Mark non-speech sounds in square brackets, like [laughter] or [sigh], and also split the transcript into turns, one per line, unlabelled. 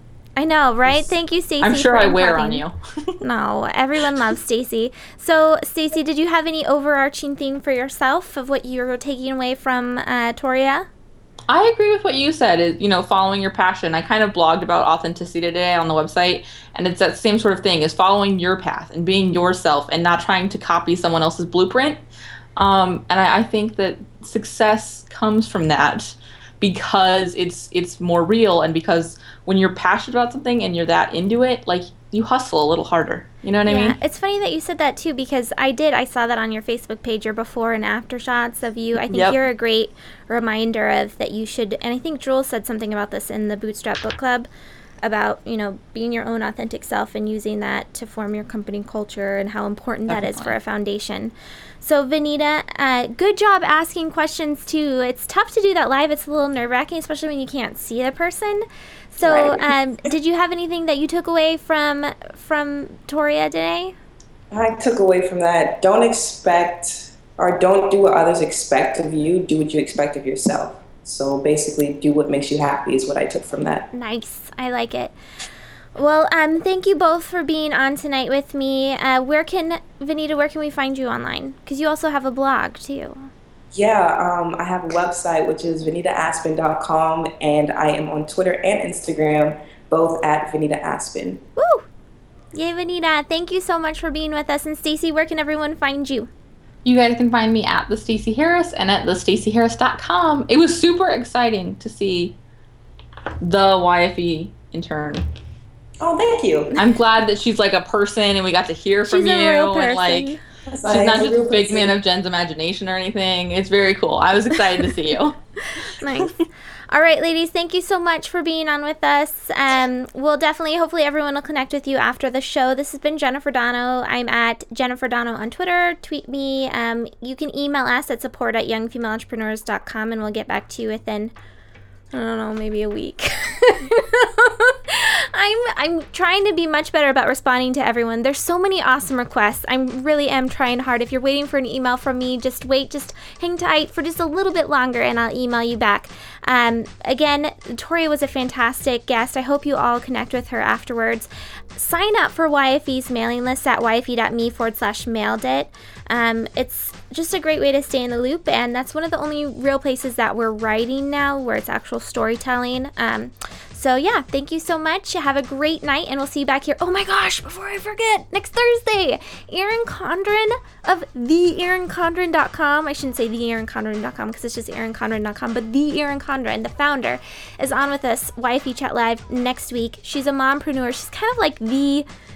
I know, right? Thank you, Stacey.
I'm sure I wear on you. [laughs]
No, everyone loves Stacey. So, Stacey, did you have any overarching theme for yourself of what you were taking away from uh, Torya?
I agree with what you said. Is you know following your passion. I kind of blogged about authenticity today on the website, and it's that same sort of thing: is following your path and being yourself, and not trying to copy someone else's blueprint. Um, and I, I think that success comes from that because it's it's more real, and because when you're passionate about something and you're that into it, like you hustle a little harder. You know what I
yeah,
mean?
it's funny that you said that too because I did. I saw that on your Facebook page, your before and after shots of you. I think
Yep.
you're a great reminder of that you should. And I think Jules said something about this in the Bootstrap Book Club about you know being your own authentic self and using that to form your company culture and how important that is for a foundation. So Vanita, uh, good job asking questions too. It's tough to do that live. It's a little nerve wracking, especially when you can't see the person. So,
Right.
um, [laughs] did you have anything that you took away from from Torya today?
I took away from that don't expect or don't do what others expect of you, do what you expect of yourself. So basically, do what makes you happy is what I took from that.
Nice. I like it. Well, um, thank you both for being on tonight with me. Uh, where can Vanita? Where can we find you online? Because you also have a blog too.
Yeah, um, I have a website which is vanitaaspen.com, and I am on Twitter and Instagram, both at Vanita Aspen.
Woo! Yay, Vanita! Thank you so much for being with us. And Stacey, where can everyone find you?
You guys can find me at the Stacey Harris and at thestaceyharris.com. It was super exciting to see the YFE intern.
Oh, thank you.
I'm glad that she's like a person and we got to hear from
She's
you
a real
and like
person.
she's not just a big man of Jen's imagination or anything. It's very cool. I was excited to see you. [laughs]
nice. All right, ladies, thank you so much for being on with us. Um, we'll definitely, hopefully, everyone will connect with you after the show. This has been Jennifer Dono. I'm at Jennifer Dono on Twitter. Tweet me. Um, you can email us at support at youngfemaleentrepreneurs.com and we'll get back to you within, I don't know, maybe a week. [laughs] I'm I'm trying to be much better about responding to everyone. There's so many awesome requests. I really am trying hard. If you're waiting for an email from me, just wait, just hang tight for just a little bit longer, and I'll email you back. Um, again, Tori was a fantastic guest. I hope you all connect with her afterwards. Sign up for YFE's mailing list at yfe.me forward slash mailed it. Um, it's just a great way to stay in the loop, and that's one of the only real places that we're writing now where it's actual storytelling. Um, so, yeah, thank you so much. Have a great night, and we'll see you back here. Oh my gosh, before I forget, next Thursday, Erin Condren of theerinCondren.com. I shouldn't say theerinCondren.com because it's just erinCondren.com, but the Erin Condren, the founder, is on with us, YFE Chat Live, next week. She's a mompreneur. She's kind of like the